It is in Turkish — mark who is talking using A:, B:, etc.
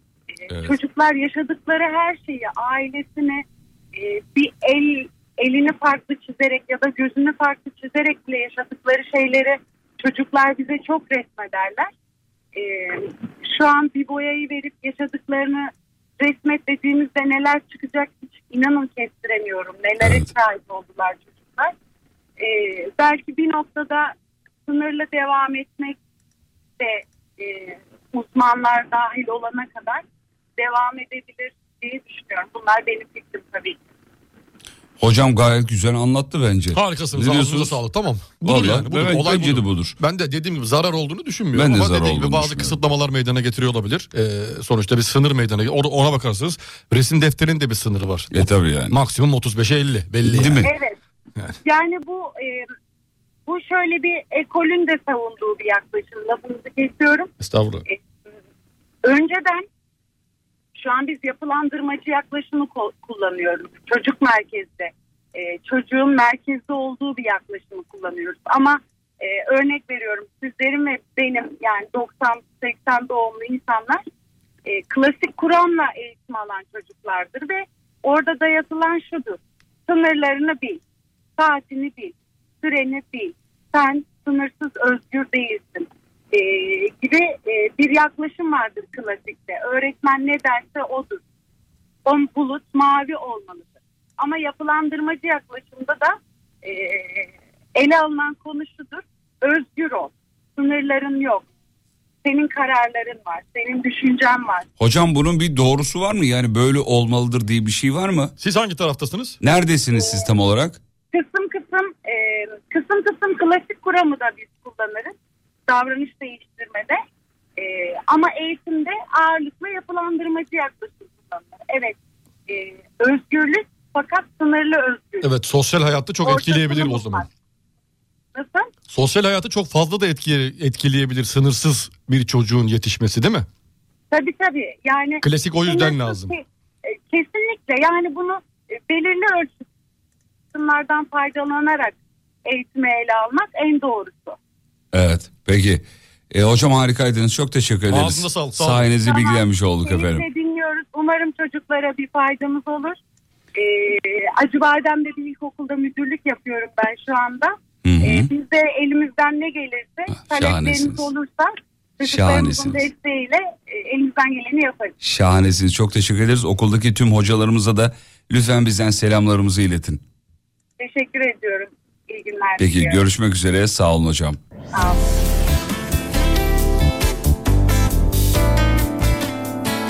A: Evet.
B: çocuklar yaşadıkları her şeyi ailesine e, bir el elini farklı çizerek ya da gözünü farklı çizerek bile yaşadıkları şeyleri çocuklar bize çok resmederler. E, şu an bir boyayı verip yaşadıklarını resmet dediğimizde neler çıkacak hiç inanın kestiremiyorum. Nelere
A: Evet.
B: şahit oldular çocuklar. E, belki bir noktada sınırlı devam etmek de e, uzmanlar dahil olana kadar devam edebilir diye düşünüyorum. Bunlar benim fikrim tabii ki.
A: Hocam gayet güzel anlattı bence.
C: Harikasınız.
A: Ne
C: Ağzınıza
A: diyorsunuz?
C: sağlık. Tamam.
A: Vallahi,
C: budur.
A: evet,
C: Olay
A: bence
C: budur.
A: de budur.
C: Ben de dediğim gibi zarar olduğunu düşünmüyorum.
A: Ben de
C: Ama
A: zarar
C: dediğim gibi
A: olduğunu
C: bazı
A: düşünüyorum.
C: kısıtlamalar meydana getiriyor olabilir. Ee, sonuçta bir sınır meydana or- ona bakarsınız. Resim defterinin de bir sınırı var.
A: E tabii yani.
C: Maksimum 35'e 50 belli.
A: Değil
C: yani.
A: mi?
B: Evet. Yani bu e, bu şöyle bir ekolün de savunduğu bir yaklaşım. Lafınızı kesiyorum.
C: Estağfurullah.
B: E, önceden şu an biz yapılandırmacı yaklaşımı ko- kullanıyoruz. Çocuk merkezde. E, çocuğun merkezde olduğu bir yaklaşımı kullanıyoruz. Ama e, örnek veriyorum sizlerin ve benim yani 90-80 doğumlu insanlar e, klasik Kur'an'la eğitim alan çocuklardır ve orada dayatılan şudur. Sınırlarını bil, saatini bil, süreni bil, sen sınırsız özgür değilsin e, gibi e, bir yaklaşım vardır klasikte. Öğretmen ne derse odur. On bulut mavi olmalıdır. Ama yapılandırmacı yaklaşımda da e, ele alınan konu şudur. Özgür ol, sınırların yok, senin kararların var, senin düşüncen var.
A: Hocam bunun bir doğrusu var mı? Yani böyle olmalıdır diye bir şey var mı?
C: Siz hangi taraftasınız?
A: Neredesiniz siz tam olarak?
B: Kısım kısım e, kısım kısım klasik kuramı da biz kullanırız. Davranış değiştirmede. E, ama eğitimde ağırlıklı yapılandırmacı yaklaşım kullanılır. Evet. e, özgürlük fakat sınırlı özgürlük.
C: Evet sosyal hayatta çok
B: Ortasını
C: etkileyebilir o
B: bulmak.
C: zaman.
B: Nasıl?
C: Sosyal hayatı çok fazla da etki- etkileyebilir sınırsız bir çocuğun yetişmesi değil mi?
B: Tabii tabii. Yani
C: Klasik o yüzden
B: Sınırsız
C: lazım.
B: ki- e, Kesinlikle yani bunu e, belirli ölçülerden faydalanarak eğitime ele almak en doğrusu.
A: Evet peki. E, hocam harikaydınız çok teşekkür ederiz.
C: Ağzınıza sağlık, sağ olun.
A: Sayenizde bilgilenmiş olduk
B: Keyifle
A: efendim.
B: dinliyoruz. Umarım çocuklara bir faydamız olur. Ee, Acıbadem'de bir ilkokulda müdürlük yapıyorum ben şu anda.
A: Hı hı.
B: Ee, biz de elimizden ne gelirse,
A: Ah, şahanesiniz.
B: taleplerimiz olursa çocuklarımızın
A: Şahanesiniz.
B: desteğiyle e, elimizden geleni yaparız.
A: Şahanesiniz çok teşekkür ederiz. Okuldaki tüm hocalarımıza da lütfen bizden selamlarımızı iletin.
B: Teşekkür ediyorum. İyi günler
A: Peki
B: diliyorum.
A: görüşmek üzere sağ olun hocam.
B: Sağ olun.